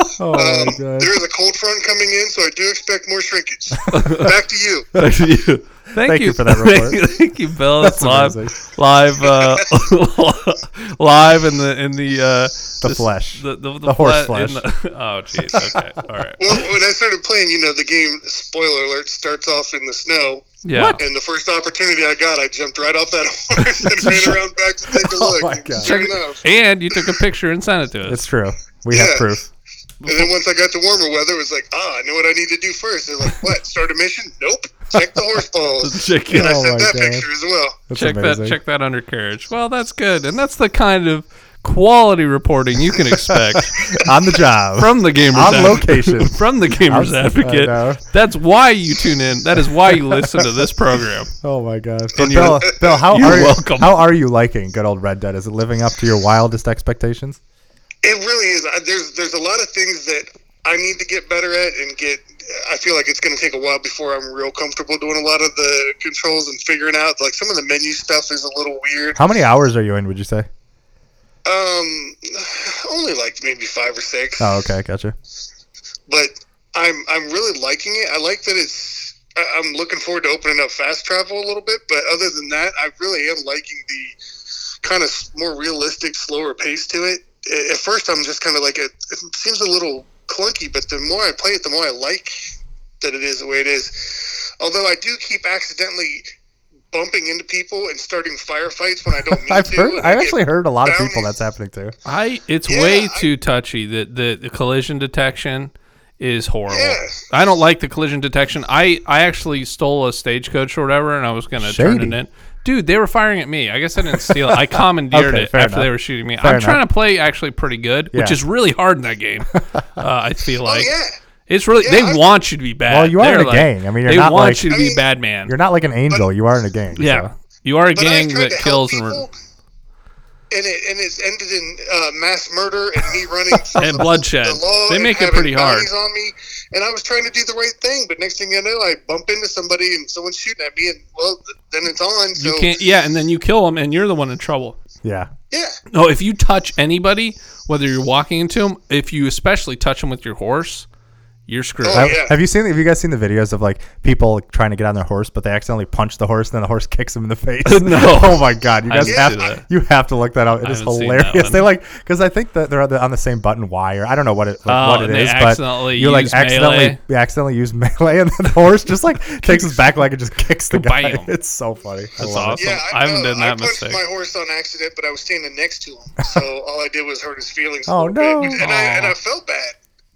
Oh my Um, God! there is a cold front coming in, so I do expect more shrinkage. Back to you. Thank you. Thank you for that report. Thank you, thank you, Bill. That's That's live, amazing. live, uh, live in the in the uh, The this- flesh. the, the, the, horse fle- in flesh. the- oh, jeez. Okay. All right. Well, when I started playing, you know, the game, spoiler alert, starts off in the snow. Yeah. And the first opportunity I got, I jumped right off that horse and ran around back to take a look. Oh my God. Sure enough. And you took a picture and sent it to It's us. true. We have Yeah. proof. And then once I got to warmer weather, it was like, ah, I know what I need to do first. They're like, what? Start a mission? Nope. Check the horse balls. Check, And I Oh sent my that God. picture as well. That's check that amazing. check that undercarriage. Well, that's good, and that's the kind of quality reporting you can expect On the job. from the gamers On Advo- location. uh, from the gamers I advocate. know. That's why you tune in. That is why you listen to this program. Oh my God! But you're- Bill, Bill, how You're are you- welcome. how are you liking good old Red Dead? Is it living up to your wildest expectations? It really is. I- There's there's a lot of things that I need to get better at and get. I feel like it's going to take a while before I'm real comfortable doing a lot of the controls and figuring out. Like some of the menu stuff is a little weird. How many hours are you in? Would you say? Um, only like maybe five or six. Oh, okay, gotcha. but I'm I'm really liking it. I like that it's. I- I'm looking forward to opening up fast travel a little bit, but other than that, I really am liking the kind of more realistic, slower pace to it. A- At first, I'm just kind of like it, it seems a little clunky, but the more I play it, the more I like that it is the way it is. Although I do keep accidentally bumping into people and starting firefights when I don't mean I've to. heard. and I get- actually heard a lot of down people in- that's happening to. I it's Yeah, way I- too touchy. The, the the collision detection is horrible. Yeah. I don't like the collision detection. I I actually stole a stagecoach or whatever, and I was gonna turn Shady. it in. Dude, they were firing at me. I guess I didn't steal it. I commandeered Okay, it fair after they enough. were shooting me. Fair I'm trying enough. to play actually pretty good, which Yeah. is really hard in that game. uh, I feel Oh like yeah, It's really Yeah, they I- want you to be bad. Well, you are They're in a like- gang. I mean, you're they not want like you to I be mean, bad man. you're not like an angel. You are in a gang. yeah, so. you are a But I gang tried that to help kills and, people, mur- and it and it's ended in uh, mass murder and me running from And the- bloodshed. The law They and make it having pretty hard. bounties on me, and I was trying to do the right thing, but next thing you know, I bump into somebody and someone's shooting at me, and well, th- then it's on. So you can't. Yeah, and then you kill them, and you're the one in trouble. yeah. yeah, No, if you touch anybody, whether you're walking into them, if you especially touch them with your horse, you're screwed. Oh, Have, yeah. have you seen? Have you guys seen the videos of like people trying to get on their horse, but they accidentally punch the horse, and then the horse kicks them in the face? No. Oh my god! You I guys didn't have see that. you have to look that up. It I is haven't seen that hilarious. one. They like because I think that they're on the, on the same button wire. I don't know what it like, Oh, what it and they is, accidentally but you like use accidentally melee? you accidentally use melee, and then the horse just like takes his back leg and just kicks the guy. Kabam. It's so funny. I That's love it. awesome. yeah. Oh, I haven't done that I punched mistake. my horse on accident, but I was standing next to him, so all I did was hurt his feelings. a Oh, little no. Bit. And, I, and I felt bad.